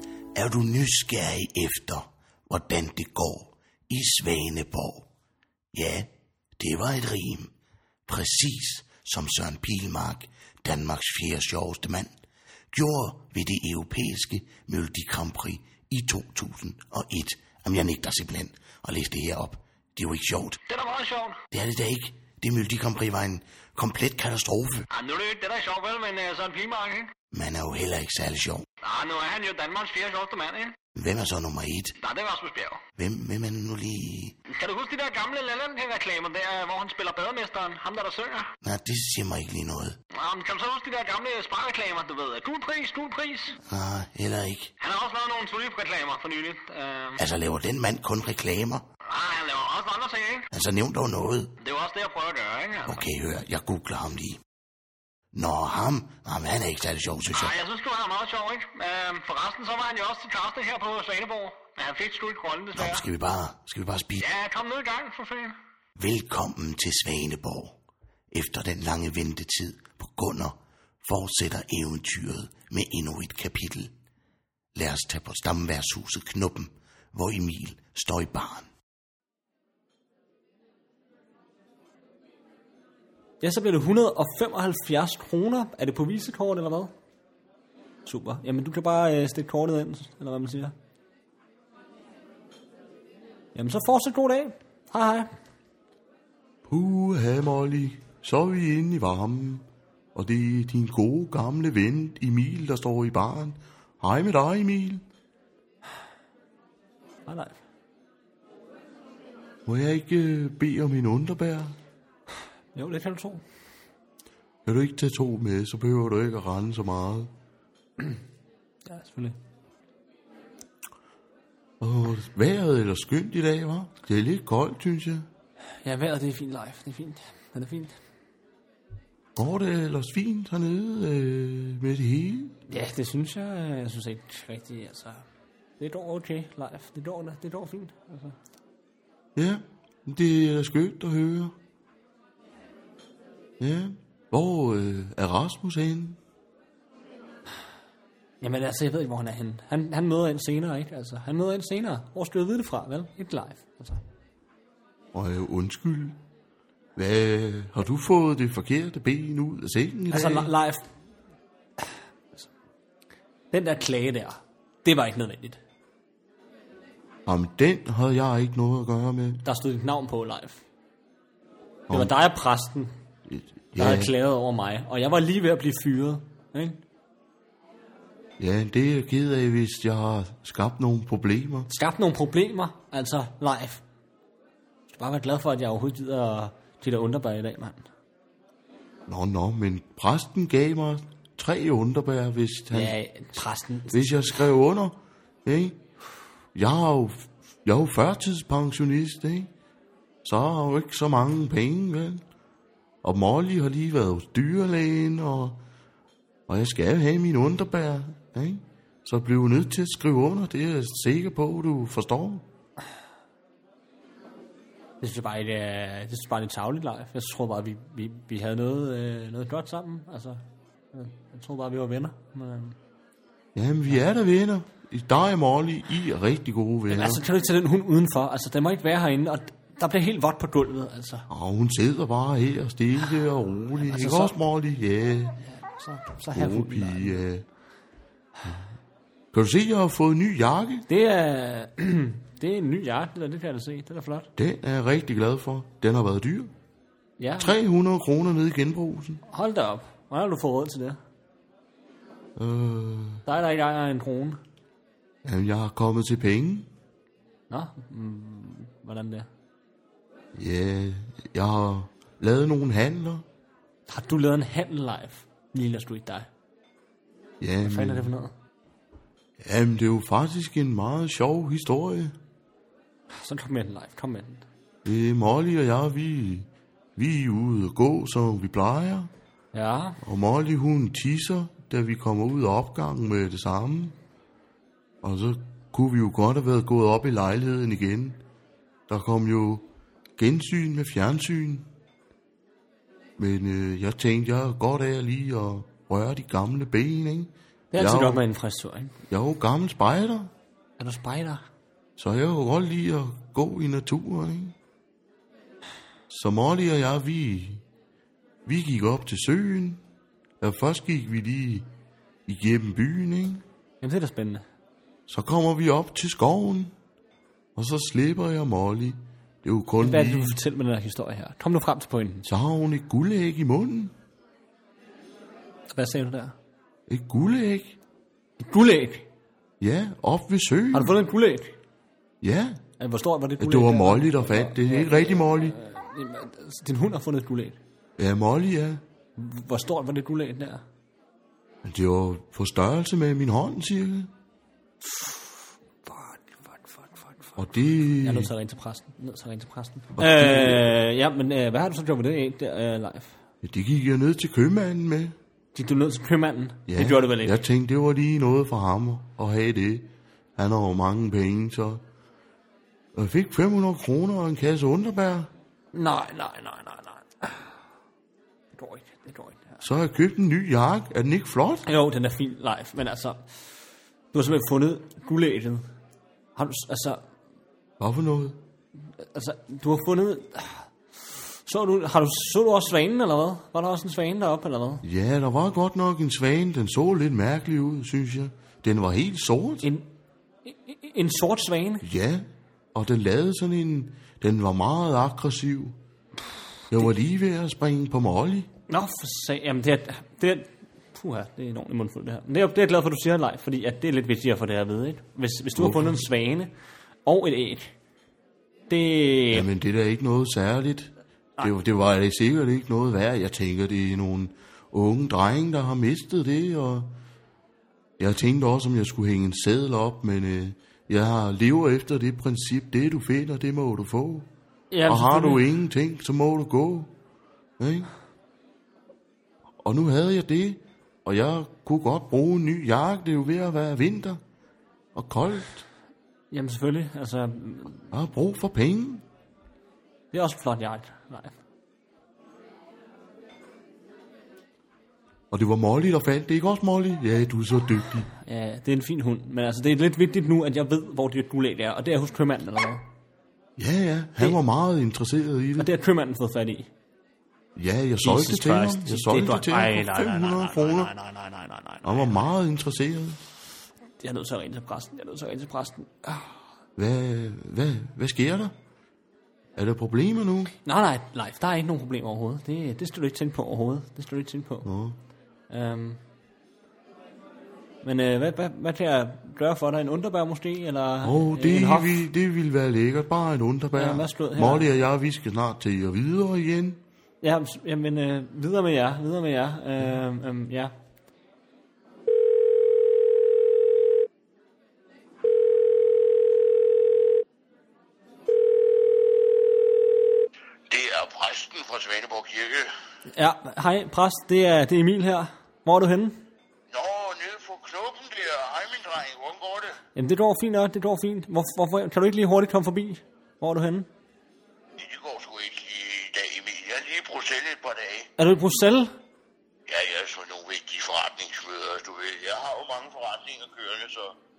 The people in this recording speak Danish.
du nysgerrig efter, hvordan det går i Svaneborg. Ja, det var et rim. Præcis som Søren Pilmark, Danmarks fjerde sjoveste mand, gjorde ved det europæiske Melodi Grand Prix i 2001. Jamen, jeg nægter simpelthen at læse det her op. Det er jo ikke sjovt. Det er da meget sjovt. Det er det da ikke. Det Melodi Grand Prix var en komplet katastrofe. Ah, nu er det jo ikke det, der er sjovt, vel, men uh, Søren Pimark, ikke? Man er jo heller ikke særlig sjov. Ah, nu er han jo Danmarks fjerde sjoveste mand, ikke? Hvem er så nummer et? Nej, det er Rasmus Bjerg. Hvem, hvem er nu lige... Kan du huske de der gamle Lalandia-reklamer der, øh, hvor han spiller bademesteren? Ham der, der synger? Nej, det siger mig ikke lige noget. Um, kan du så huske de der gamle sparreklamer, du ved? Gul pris, gul pris. Nej, Ah, heller ikke. Han har også lavet nogle tulip-reklamer for nylig. Uh, Altså, laver den mand kun reklamer? ah, han laver også andre ting, ikke? Altså, nævn dog noget. Det er jo også det, jeg prøver at gøre, ikke? Altså. Okay, hør, jeg googler ham lige. Nå, ham, ham han er ikke særlig sjov, synes jeg. Nej, Altså, jeg synes, det var meget sjov, ikke? Uh, forresten, så var han jo også til casting her på Svaneborg. Men han fik sgu ikke rollen, Nå, desværre. skal vi bare, skal vi bare spise? Ja, kom nu i gang, for fanden. Velkommen til Svaneborg. Efter den lange ventetid på Gunner fortsætter eventyret med endnu et kapitel. Lad os tage på stamværshuset Knuppen, hvor Emil står i baren. Ja, så bliver det 175 kroner. Er det på visekort eller hvad? Super. Jamen, du kan bare øh, stikke kortet ind, eller hvad man siger. Jamen, så fortsat god dag. Hej hej. Puha, Molly, så er vi inde i varmen. Og det er din gode gamle ven Emil, der står i baren. Hej med dig, Emil. Hej nej. Må jeg ikke øh, bede om en underbær? Jo, det kan du tro. Kan du ikke tage to med, så behøver du ikke at rende så meget. Ja, selvfølgelig. Og vejret er da skønt i dag, var? Det er lidt koldt, synes jeg. Ja, vejret det er fint live. Det er fint. Det er fint. Går det ellers fint hernede øh, med det hele? Ja, det synes jeg. øh, Jeg synes ikke rigtigt, altså. Det går okay live. Det går, da- det går fint. Altså. Ja, det er da skønt at høre. Ja, hvor øh, er Rasmus henne? Jamen altså, jeg ved ikke, hvor han er henne. Han, han møder ind senere, ikke? Altså, han møder ind senere. Hvor skal jeg vide det fra, vel? Ikke live, altså. Og øh, undskyld, hvad, har du fået det forkerte ben ud af sengen i Altså, dag? li- live... Altså, Den der klage der, det var ikke nødvendigt. Jamen, den havde jeg ikke noget at gøre med. Der stod dit navn på live. Det var dig og præsten, der ja. havde klaget over mig. Og jeg var lige ved at blive fyret, ikke? ja, det er jeg ked af, hvis jeg har skabt nogle problemer. Skabt nogle problemer, altså live. Jeg skal bare være glad for, at jeg overhovedet gider til der underbær i dag, mand. Nå, nå, men præsten gav mig tre underbær, hvis han Ja, præsten. hvis jeg skrev under, ikke? Jeg er jo, jeg er jo førtidspensionist, ikke? Så har jeg jo ikke så mange penge, vel? Og Molly har lige været hos dyrlægen, og, og jeg skal have min underbær, ikke? Så blev nødt til at skrive under, det er jeg sikker på, du forstår. Det synes jeg bare ikke, øh, det synes jeg bare er lidt tavligt live. Jeg tror bare, vi, vi, vi havde noget, øh, noget godt sammen. Altså, øh, jeg tror bare, vi var venner. Men, øh, Jamen, vi er der venner. I dig og Molly, I er rigtig gode venner. altså, kan du ikke tage den hund udenfor? Altså, den må ikke være herinde, og der bliver helt vådt på gulvet, altså. Og Ah, hun sidder bare her, stille og roligt. Altså, ikke så- også, Molly? Ja. Så, så her Gode hunden. live. pige. ja. Kan du se, jeg har fået en ny jakke? Det er, det er en ny jakke, det, der, det kan jeg da se. Den er flot. Den er jeg rigtig glad for. Den har været dyr. Ja, 300 kroner nede i genbrugsen. hold da op. Hvordan har du fået råd til det? Øh, Der er der ikke ejer en krone. jamen, jeg har kommet til penge. Nå, mm, hvordan det? Ja, jeg har lavet nogle handler. Har du lavet en handel live? Lille sgu ikke dig. Hvad fanden er Jamen, det for noget? jamen, det er jo faktisk en meget sjov historie. Så kom med den live, kom med den. Øh, Molly og jeg, vi, vi er ude at gå, som vi plejer. Ja, Og Molly, hun tisser, da vi kommer ud af opgangen med det samme. Og så kunne vi jo godt have været gået op i lejligheden igen. Der kom jo gensyn med fjernsyn. Men øh, jeg tænkte, jeg er godt af lige at røre de gamle ben, ikke? det er altid jeg, er godt jo, med en frisør, ikke? jeg er jo gammel spejder. Er du spejder? Så jeg kunne godt lide at gå i naturen, ikke? Så Molly og jeg, vi, vi gik op til søen. Og først gik vi lige igennem byen, ikke? Jamen, det er da spændende. Så kommer vi op til skoven. Og så slipper jeg Molly. Det er jo kun Hvad er det, du lige... vil fortælle med den her historie her? Kom nu frem til pointen. Så har hun et guldæg i munden. Hvad sagde du der? Et guldæg? Et guldæg. Ja, op ved søen. Har du fundet en guldæg? Ja, Altså, Hvor stort var det guldæg? det var der? Molly, der fandt det. Ikke rigtig Molly. Jamen, altså, Din hund har fundet et guldæg. Ja, Molly, ja. Hvor stort var det guldæg der? Men Det var på størrelse med min hånd, cirka. Fuck, fuck, fuck, fuck, fuck. Og det... Jeg er nødt til at ringe til præsten. Jeg er nødt til at ringe til præsten. Øh, ja, men øh, hvad har du så gjort med det egentlig, øh, live? Ja, det gik jeg ned til købmanden med. Gik du ned til købmanden? Det gjorde du vel ikke? Jeg tænkte, det var lige noget for ham at have det. Han har jo mange penge, så... Og jeg fik 500 kroner og en kasse underbær. Nej, nej, nej, nej, nej. Det går ikke, det går ikke. Så har jeg købt en ny jakke. Er den ikke flot? Jo, den er fin live, men altså... Du har simpelthen fundet guldægget. Har du, s- altså, Hvad for noget? altså, du har fundet... Så du, har du, så du også svanen, eller hvad? Var der også en svane deroppe, eller hvad? Ja, der var godt nok en svane. Den så lidt mærkelig ud, synes jeg. Den var helt sort. En, en- en sort svane? Ja, og den lavede sådan en... Den var meget aggressiv. Jeg var lige ved at springe på Molly. Nå, for sag. Jamen, det er... Det er puha, det er en ordentlig mundfuld, det her. Men det er, det er jeg glad for, at du siger, Leif, fordi at det er lidt vigtigere for det her at vide, ikke? Hvis, hvis du har fundet en svane og et æg, det... Jamen, det er da ikke noget særligt. Det, det var da sikkert ikke noget værd. Jeg tænker, det er nogle unge drenge, der har mistet det, og jeg tænkte også, om jeg skulle hænge en sædel op, men øh, jeg har- lever efter det princip, det du finder, det må du få. ja, Og har du selvfølgelig. ingenting, så må du gå. Ikke? Og nu havde jeg det, og jeg kunne godt bruge en ny jakke. Det er jo ved at være vinter og koldt. Jamen, selvfølgelig. Altså, Jeg har brug for penge. det er også flot jagt, Leif. Og det var Molly, der fandt det. Ikke også Molly? Ja, du er så dygtig. Ja, det er en fin hund, men altså, det er lidt vigtigt nu, at jeg ved, hvor det guldæg er, og det er hos købmanden, eller hvad? Ja, ja. Han Det- var meget interesseret i Og det. det har købmanden fået fat i. Ja, jeg solgte det til ham. Jeg solgte det til ham for 500 kroner. Nej, nej, nej, nej, nej, nej, nej. Han var meget interesseret. Jeg er nødt til at ringe til præsten. Jeg er nødt til at ringe til præsten. Ah. Hvad, hvad, hvad sker der? Er der problemer nu? Nej, nej, Leif, der er ikke nogen problem overhovedet. Det, det skal du ikke tænke på overhovedet. Det skal du ikke tænke på. Nå. Øhm. Men øh, hvad, hvad, hvad kan jeg gøre for dig? En underbær måske? Eller Åh, oh, øh, det, en hof? vi, det ville være lækkert. Bare en underbær. Ja, hvad stod her? Molly og jeg, vi skal snart til jer videre igen. Ja, s- jamen, øh, videre med jer, videre med jer. Øh, øh, ja. Det er præsten fra Svaneborg Kirke. ja, hej præst, det er, det er Emil her. Hvor er du henne? Nå, nede på knoppen der. Hej, min dreng. Hvordan går det? Jamen, det går fint nok, det går fint. Hvor, hvorfor, kan du ikke lige hurtigt komme forbi? Hvor er du henne? Ja, Det går sgu ikke lige i dag, Emil. Jeg er lige i Bruxelles et par dage. Er du i Bruxelles? Ja, jeg er så nogle vigtige forretningsmøder, du ved. Jeg har jo mange forretninger kørende, så